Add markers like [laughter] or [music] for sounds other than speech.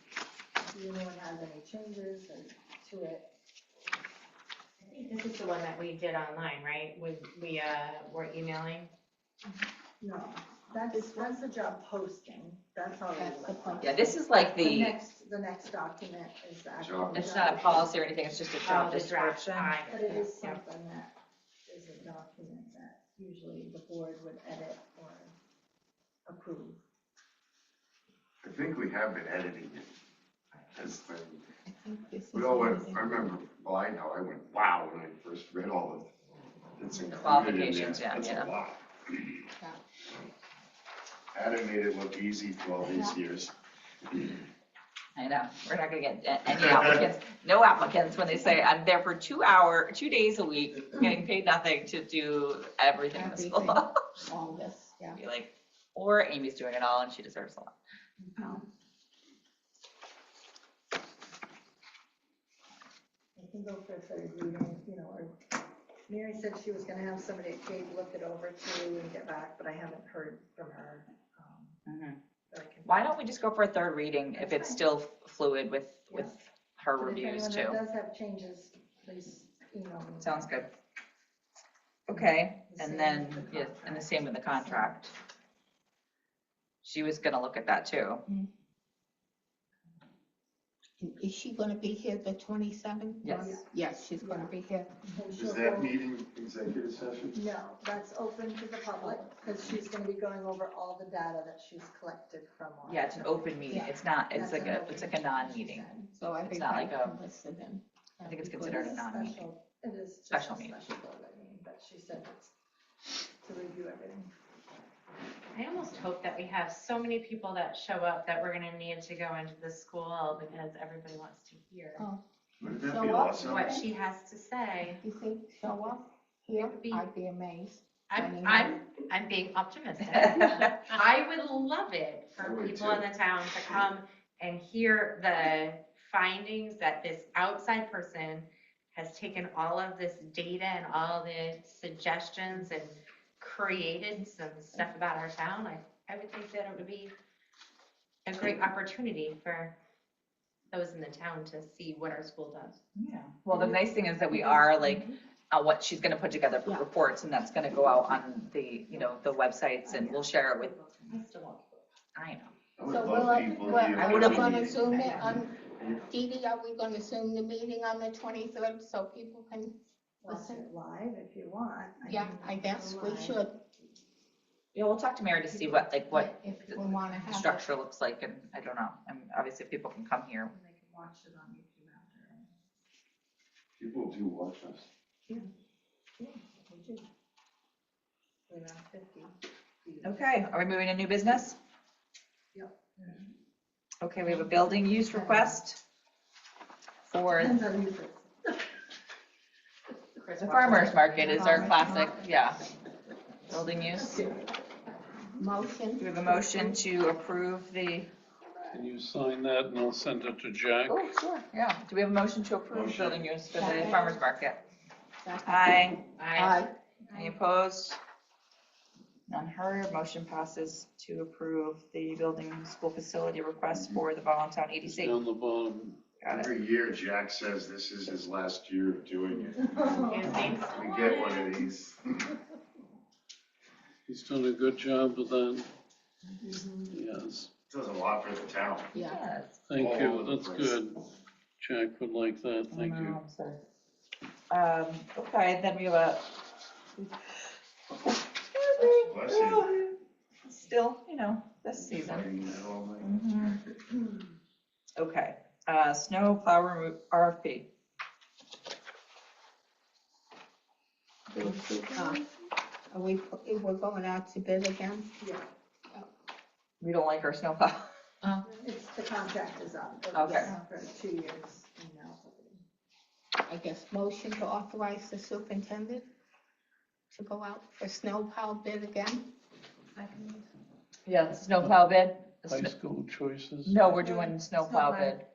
if anyone has any changes or to it. I think this is the one that we did online, right? We, we, uh, were emailing. No, that's, that's the job posting, that's all. That's the point. Yeah, this is like The the, next, the next document is the actual. Job. it's job. not a policy or anything, it's just a Oh, job the draft. description. I- But it is yeah. something that is a document that usually the board would edit or approve. I think we have been editing it. That's when, we all went, I remember, well, I know, I went, wow, when I first read all of it's included in there. Qualifications, yeah, That's yeah. a lot. Adam made it look easy for all these years. I know, we're not gonna get a- any applicants, no applicants when they say, I'm there for two hour, two days a week, getting paid nothing to do everything in the Everything. school. All this, yeah. [laughs] Be like, or Amy's doing it all and she deserves a lot. It can go for a third reading, you know, or Mary said she was gonna have somebody at Cape look it over too and get back, but I haven't heard from her. um, Mm-hmm. that I can- Why don't we just go for a third reading if it's still fluid with, with her But if reviews anyone too? that Does have changes, please email me. Sounds good. Okay, The same and with then, the yeah, and the contract. same with the contract. She was gonna look at that too. And Is she gonna be here the twenty-seventh? Yes. Yes, she's gonna be here. And she'll Is that go- meeting executive session? No, that's open to the public, because she's gonna be going over all the data that she's collected from. all- Yeah, it's an open meeting. Yeah. It's not, it's That's like an a, open it's like a meeting, she non-meeting. said. So It's not everybody like a- can listen in. I think it's That'd be considered good. a It's non-meeting. special- It is just a Special meeting. special board meeting, but she said it's to review everything. I almost hope that we have so many people that show up that we're gonna need to go into the school because everybody wants to hear Oh. Wouldn't that So be what- awesome? what she has to say. You think show up here? would be- I'd be amazed. I'm, Joining I'm, I'm being optimistic. [laughs] I would love it I for would people in too. the town to come and hear the findings that this outside person has taken all of this data and all the suggestions and created some stuff about our town. I, I would think that it would be a great opportunity for those in the town to see what our school does. Yeah. Well, the nice thing is that we are like, uh, what she's gonna put together for Yeah. reports and that's gonna go out on the, you know, the websites and we'll share it with, I still want people. I know. I So would will love I- people well, here. I Are would we have gonna Meeting. zoom it on, Dee Dee, are we gonna zoom the meeting on the twenty-third so people can, Watch Listen. it live if you want. I yeah, mean, I guess we live. should. Yeah, we'll talk to Mary to see what, like, what If we wanna the have. it. structure looks like and I don't know. And obviously if people can come here. And they can watch it on YouTube after. People do watch us. We do. We're around fifty. Okay, are we moving to new business? Yep. Okay, we have a building use request for Depends on who's it. Chris the Walker. farmer's market is our classic, yeah. Building use. Do Motion. we have a motion to approve the, Can you sign that and I'll send it to Jack? oh, sure, yeah. Do we have a motion to approve Motion. building use for the farmer's market? Second. Aye. I, Aye. Any opposed? None heard. Motion passes to approve the building school facility request for the Volantown EDC. Down the bottom. Got it. Every year Jack says this is his last year of doing it. you think so? We get one of these. He's done a good job with that. Mhm. Yes. Does a lot for the town. Yeah. Yes. Thank All you. over the That's place. good. Jack would like that. Thank you. Um, so, Um, okay, then we have a. Bless you. Still, you know, this season. Fighting that all night. Mhm. Okay, uh, snow plow remo- RFP. Uh, Are we, we're going out to bid again? [laughs] Yeah, We don't like our snow plow. [laughs] Uh, it's, the contract is up. It Okay. was For two years and now. I guess motion to authorize the superintendent to go out for snow plow bid again? Yeah, the snow plow bid. The High sn- school choices. No, we're doing snow Snow plow plow. bid.